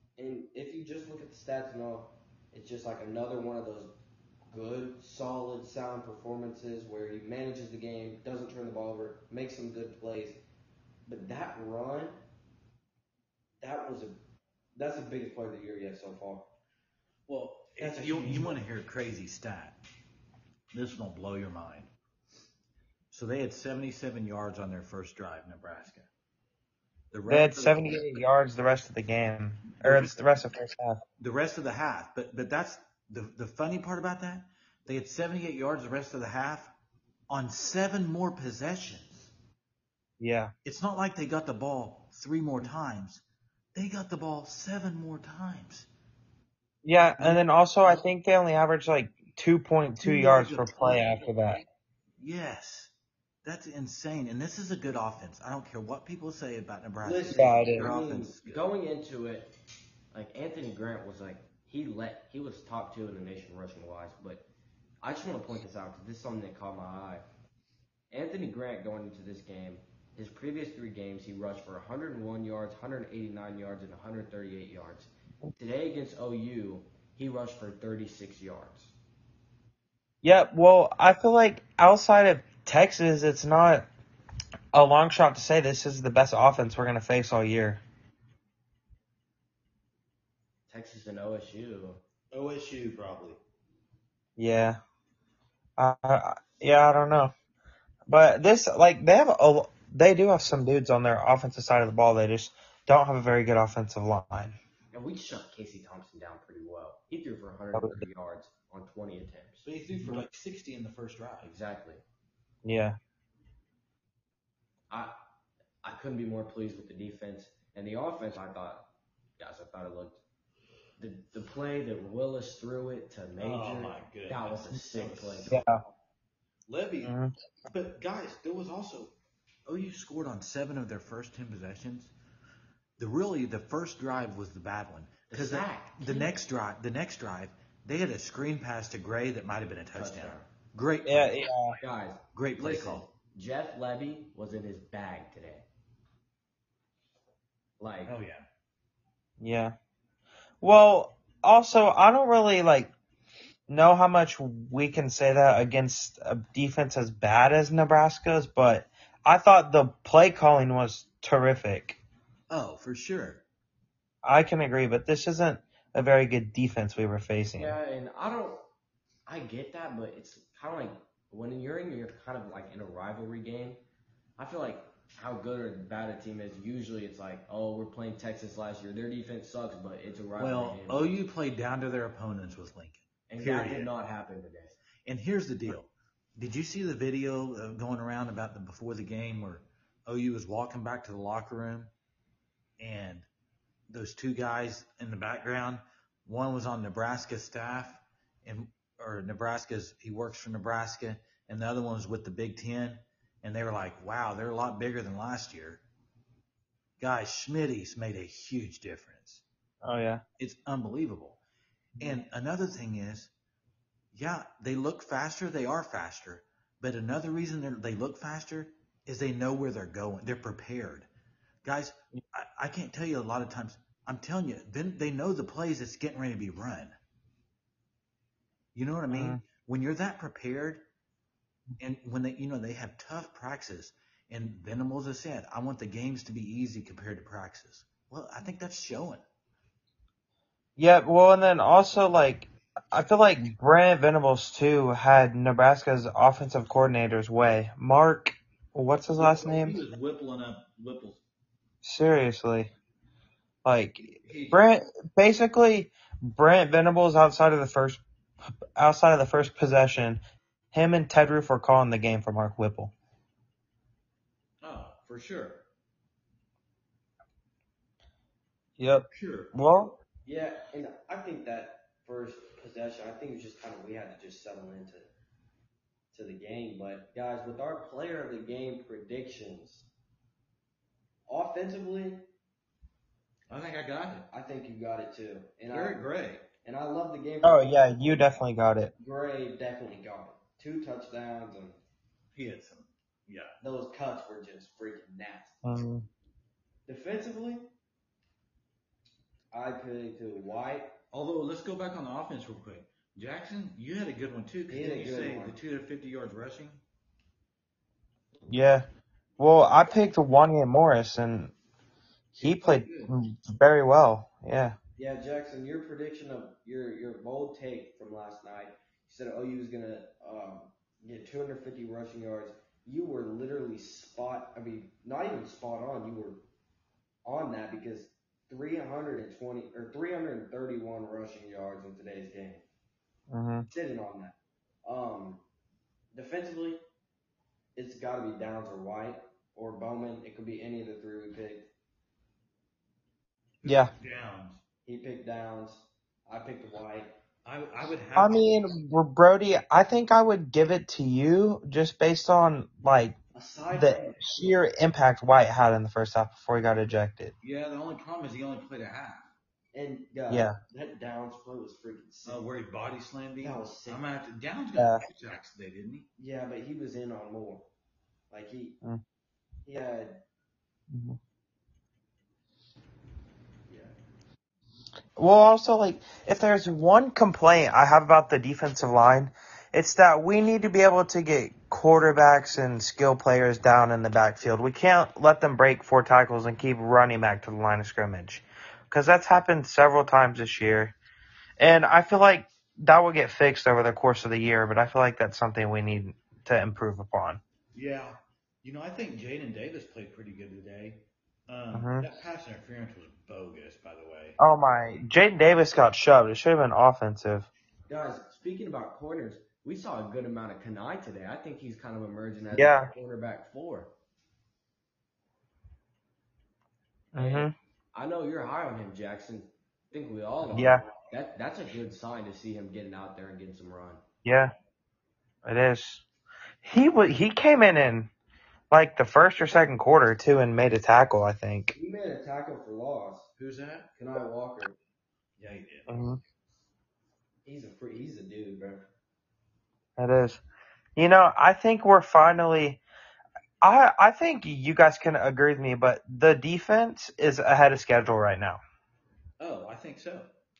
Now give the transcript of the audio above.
and if you just look at the stats and all, it's just like another one of those good, solid, sound performances where he manages the game, doesn't turn the ball over, makes some good plays. But that run, that was a, that's the biggest play of the year yet so far. Well, you you want to hear a crazy stat? This will blow your mind. So they had 77 yards on their first drive, Nebraska. The They had rest of the- 78 yards the rest of the game, or it's the rest of the first half. the rest of the half. But but that's the the funny part about that. They had 78 yards the rest of the half on seven more possessions. Yeah. It's not like they got the ball three more times. They got the ball seven more times. Yeah, and then also I think they only averaged like 2.2 Two yards per play play. after that. Yes. That's insane. And this is a good offense. I don't care what people say about Nebraska. Listen, Yeah, it is. Their I mean, offense going into it, like Anthony Grant was like he let he was top two in the nation rushing wise, but I just want to point this out because this is something that caught my eye. Anthony Grant going into this game, his previous three games he rushed for 101 yards, 189 yards, and 138 yards. Today against OU, he rushed for 36 yards. Yeah, well, I feel like outside of Texas, it's not a long shot to say this is the best offense we're going to face all year. Texas and OSU. OSU probably. Yeah. Uh, yeah, I don't know. But this, like, they have a, they do have some dudes on their offensive side of the ball. They just don't have a very good offensive line. And we shut Casey Thompson down pretty well. He threw for 130 yards on 20 attempts. So he threw for like 60 in the first drive. Exactly. Yeah. I I couldn't be more pleased with the defense and the offense. I thought, guys, I thought it looked the the play that Willis threw it to Major. Oh my goodness. that was a sick play. Yeah. Lebby. Mhm. But guys, there was also OU scored on seven of their first ten possessions. The really the first drive was the bad one because sack. the next drive, the next drive, they had a screen pass to Gray that might have been a touchdown. Touchdown. Great, Yeah, play. yeah. Guys, great play listen, call. Jeff Lebby was in his bag today. Like, Oh yeah. Yeah. Well, also, I don't really like know how much we can say that against a defense as bad as Nebraska's, but I thought the play calling was terrific. Oh, for sure. I can agree, but this isn't a very good defense we were facing. yeah, and I don't, I get that, but it's kind of like when you're in your kind of like in a rivalry game. I feel like how good or bad a team is. Usually, it's like, oh, we're playing Texas last year. Their defense sucks, but it's a rivalry game. Well, game. OU played down to their opponents with Lincoln. and that did not happen today. And here's the deal. Did you see the video uh, going around about the before the game where OU was walking back to the locker room and those two guys in the background, one was on Nebraska staff and or Nebraska's he works for Nebraska and the other one was with the Big 10 and they were like, "Wow, they're a lot bigger than last year." Guys, Schmitty's made a huge difference Oh yeah. it's unbelievable. And another thing is, yeah, they look faster. They are faster. But another reason they're- look faster is they know where they're going. They're prepared. Guys, I, I can't tell you a lot of times. I'm telling you, then they know the plays that's getting ready to be run. You know what I mean? Mhm. When you're that prepared, and when they, you know, they have tough praxis, and Venables has said, I want the games to be easy compared to praxis. Well, I think that's showing. Yeah, well, and then also like I feel like Brent Venables too had Nebraska's offensive coordinator's way. Mark, what's his last He name? was whippling up Whipple's. Seriously, like Brent, Basically, Brent Venables outside of the first outside of the first possession, him and Ted Roof were calling the game for Mark Whipple. oh, for sure. Yep. Sure. Well, Yeah, and I think that first possession, I think it was just kind of we had to just settle into to the game. But guys, with our player of the game predictions, offensively, I think I got it. I think you got it too. And Eric I Gray. And I love the game. oh yeah, you definitely got it. Gray definitely got it two touchdowns, and He had some. Yeah. those cuts were just freaking nasty. Mhm. Defensively, I picked White. Although let's go back on the offense real quick. Jackson, you had a good one too. 'cause He didn't you say one. the two to fifty yards rushing? Yeah. Well, I picked Wanye Morris, and he played very well. Yeah. Yeah, Jackson, your prediction of your your bold take from last night. You said OU was gonna um, get 250 rushing yards. You were literally spot. I mean, not even spot on. You were on that because 320 or 331 rushing yards in today's game. hmm Sitting on that. Um, defensively, it's got to be Downs or White or Bowman. It could be any of the three we picked. Yeah. Downs. He picked Downs. I picked White. I I would have. I mean, Brody, I think I would give it to you just based on like Aside the from sheer impact White had in the first half before he got ejected. yeah, the only problem is he only played a half. And uh, Yeah. that Downs play was freaking sick. Uh, where he body slammed him. That was sick. I'm gonna have to. Downs got Yeah. two sacks today, didn't he? yeah, but he was in on more. Like he, Mm. he had. Mhm. Well, also like if there's one complaint I have about the defensive line, it's that we need to be able to get quarterbacks and skill players down in the backfield. We can't let them break four tackles and keep running back to the line of scrimmage. Cuz that's happened several times this year. And I feel like that will get fixed over the course of the year, but I feel like that's something we need to improve upon. Yeah. You know, I think Jaden Davis played pretty good today. Um, Mhm. That pass interference was bogus, by the way. Oh my, Jaden Davis got shoved. It should have been offensive. Guys, speaking about corners, we saw a good amount of Kani today. I think he's kind of emerging as Yeah. a cornerback four. Mhm. I know you're high on him, Jackson. I think we all are. Yeah. That that's a good sign to see him getting out there and getting some run. Yeah, it is. He wa he came in in like the first or second quarter too and made a tackle. I think. He made a tackle for loss. Who's that? Kani Walker. Yeah, he did. hmm He's a free. He's a dude, bro. That is. You know, I think we're finally. I I think you guys can agree with me, but the defense is ahead of schedule right now. Oh, I think so.